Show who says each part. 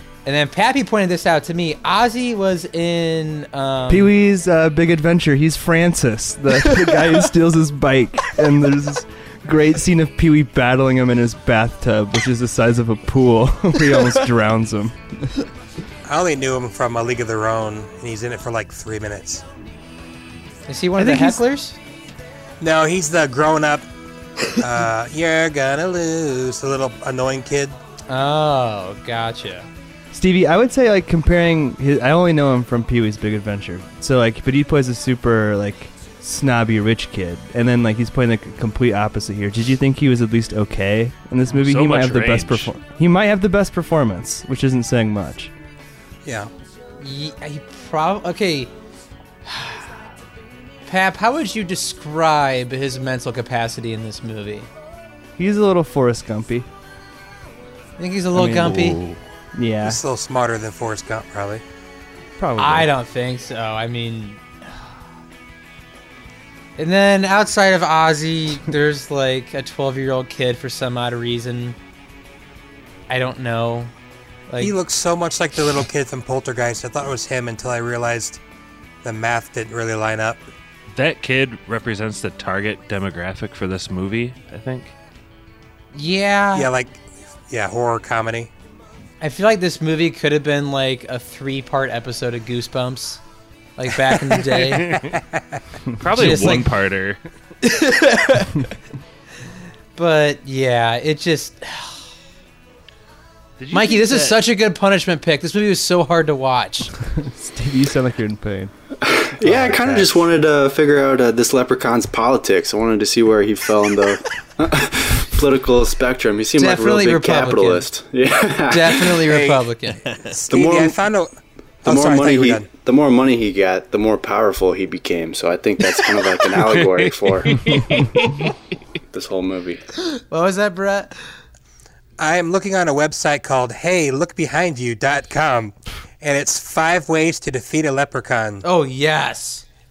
Speaker 1: then Pappy pointed this out to me. Ozzy was in um,
Speaker 2: Pee Wee's uh, Big Adventure. He's Francis, the, the guy who steals his bike. And there's this great scene of Pee Wee battling him in his bathtub, which is the size of a pool. he almost drowns him.
Speaker 3: I only knew him from A League of Their Own, and he's in it for like three minutes.
Speaker 1: Is he one of the hecklers?
Speaker 3: No, he's the grown up. Uh, you're gonna lose. The little annoying kid.
Speaker 1: Oh, gotcha.
Speaker 2: Stevie, I would say like comparing his. I only know him from Pee Wee's Big Adventure. So like, but he plays a super like snobby rich kid, and then like he's playing the c- complete opposite here. Did you think he was at least okay in this movie?
Speaker 4: So
Speaker 2: he might
Speaker 4: much
Speaker 2: have the best
Speaker 4: range.
Speaker 2: perform. He might have the best performance, which isn't saying much.
Speaker 3: Yeah.
Speaker 1: He, he prob okay. Pap, how would you describe his mental capacity in this movie?
Speaker 2: He's a little Forrest Gumpy.
Speaker 1: I think he's a little gumpy.
Speaker 2: Yeah.
Speaker 3: He's a little smarter than Forrest Gump, probably.
Speaker 2: Probably.
Speaker 1: I don't think so. I mean, and then outside of Ozzy, there's like a 12 year old kid for some odd reason. I don't know. Like,
Speaker 3: he looks so much like the little kid from Poltergeist. I thought it was him until I realized the math didn't really line up.
Speaker 4: That kid represents the target demographic for this movie, I think.
Speaker 1: yeah.
Speaker 5: Ah.
Speaker 3: Yeah, like, yeah, horror comedy.
Speaker 1: I feel like this movie could have been like a three part episode of Goosebumps, like back in the day.
Speaker 4: Probably
Speaker 1: Just,
Speaker 4: a one
Speaker 1: like-
Speaker 4: parter.
Speaker 1: But yeah, it just.
Speaker 4: Did you
Speaker 1: Mikey,
Speaker 4: think
Speaker 1: this is
Speaker 4: that-
Speaker 1: such a good punishment pick. This movie was so hard to watch.
Speaker 2: Stevie, you sound like you're in pain.
Speaker 5: Yeah, I kind of just wanted to figure out uh, this leprechaun's politics. I wanted to see where he fell in the political spectrum. He seemed
Speaker 1: Definitely
Speaker 5: like a real big
Speaker 1: Republican.
Speaker 5: capitalist. Yeah,
Speaker 1: Definitely
Speaker 3: Hey.
Speaker 1: Republican.
Speaker 3: Stevie,
Speaker 5: more-
Speaker 3: I found out.
Speaker 5: The
Speaker 3: Oh,
Speaker 5: more
Speaker 3: sorry, I thought
Speaker 5: money
Speaker 3: you were
Speaker 5: he,
Speaker 3: done.
Speaker 5: the more money he got, the more powerful he became. So I think that's kind of like an allegory for this whole movie.
Speaker 1: What was that, Brett?
Speaker 3: I am looking on a website called HeyLookBehindYou.com, and it's five ways to defeat a leprechaun.
Speaker 1: Oh, yes.